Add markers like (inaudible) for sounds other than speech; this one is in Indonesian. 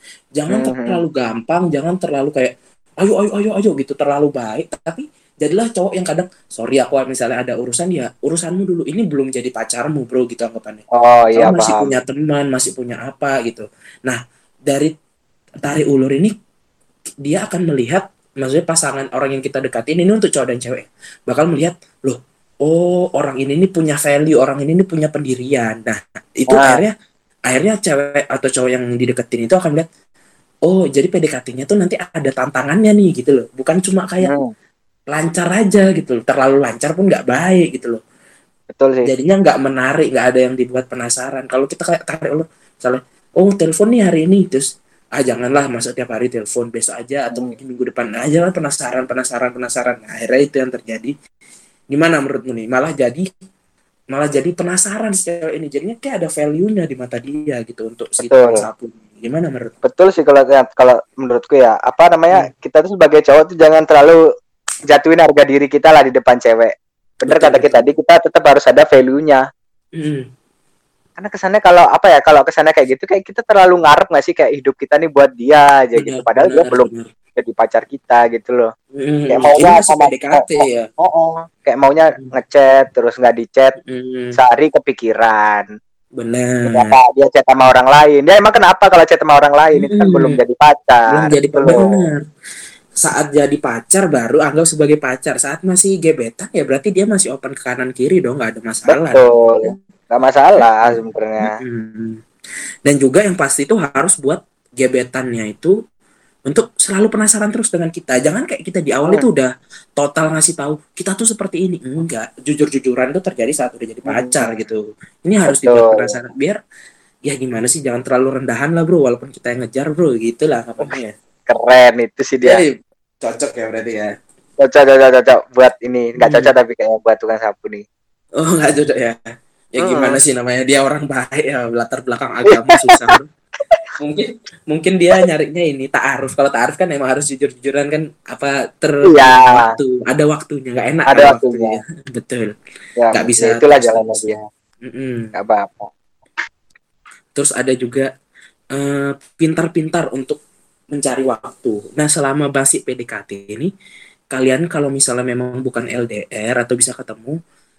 Jangan Mhm. terlalu gampang jangan terlalu kayak ayo ayo ayo ayo gitu terlalu baik. Tapi jadilah cowok yang kadang sorry aku misalnya ada urusan ya urusanmu dulu ini belum jadi pacarmu bro gitu anggapannya. Oh iya kamu masih paham. punya teman masih punya apa gitu. Nah dari tarik ulur ini dia akan melihat maksudnya pasangan orang yang kita deketin ini untuk cowok dan cewek bakal melihat loh oh orang ini nih punya value orang ini nih punya pendirian. Nah itu Nah. akhirnya akhirnya cewek atau cowok yang dideketin itu akan lihat oh jadi PDKT-nya tuh nanti ada tantangannya nih gitu loh. Bukan cuma kayak Hmm, lancar aja gitu loh. Terlalu lancar pun nggak baik gitu loh. Betul sih. jadinya nggak menarik nggak ada yang dibuat penasaran. Kalau kita kayak tarik ulur misalnya oh telepon nih hari ini terus ah janganlah masa tiap hari telepon besok aja atau Hmm. mungkin minggu depan aja lah penasaran penasaran penasaran. Nah, akhirnya itu yang terjadi gimana menurutmu nih malah jadi malah jadi penasaran si cewek ini jadinya kayak ada value-nya di mata dia gitu untuk si Betul. sapu gimana menurut Betul sih kalau kalau menurutku ya. Apa namanya? Hmm. Kita tuh sebagai cowok tuh jangan terlalu jatuhin harga diri kita lah di depan cewek. Bener Betul, kata kita tadi kita tetap harus ada value-nya. Hmm, Karena kesannya kalau apa ya? Kalau kesannya kayak gitu kayak kita terlalu ngarep nggak sih kayak hidup kita nih buat dia aja gitu. benar, Padahal dia benar, belum benar. Jadi pacar kita gitu loh. Hmm, Kayak maunya sama- PDKT ya Oh, oh. kayak maunya Hmm. ngechat terus nggak dicat Hmm, sehari kepikiran. benar Kenapa dia chat sama orang lain? Dia emang kenapa kalau chat sama orang lain itu kan Hmm. belum jadi pacar. belum jadi gitu benar saat jadi pacar baru anggap sebagai pacar saat masih gebetan ya berarti dia masih open ke kanan kiri dong nggak ada masalah Betul. Gak masalah sebenarnya. Mm-mm. dan juga yang pasti itu harus buat gebetannya itu untuk selalu penasaran terus dengan kita jangan kayak kita di awal Hmm. itu udah total ngasih tahu kita tuh seperti ini enggak jujur-jujuran itu terjadi saat udah jadi pacar gitu ini harus Hmm. Betul. dibuat penasaran biar ya gimana sih jangan terlalu rendahan lah bro walaupun kita yang ngejar bro gitu lah kapannya Keren itu sih dia. Jadi cocok ya berarti ya. Cocok cocok cocok buat ini. Nggak Hmm. cocok tapi kayaknya buat tukang sapu nih. Oh nggak cocok ya. Ya Hmm. gimana sih namanya dia orang baik ya latar belakang (laughs) agama susah. bro. Mungkin mungkin dia nyarinya ini ta'aruf. Kalau ta'aruf kan emang harus jujur-jujuran kan apa ter Iya. waktu ada waktunya nggak enak Ada kalau waktunya. (laughs) Betul. Ya, Nggak bisa ya itulah terus-terusan. jalannya dia. Mm-mm. Nggak apa-apa. Terus ada juga eh, pintar-pintar untuk mencari waktu. Nah, selama basic PDKT ini, kalian kalau misalnya memang bukan LDR atau bisa ketemu,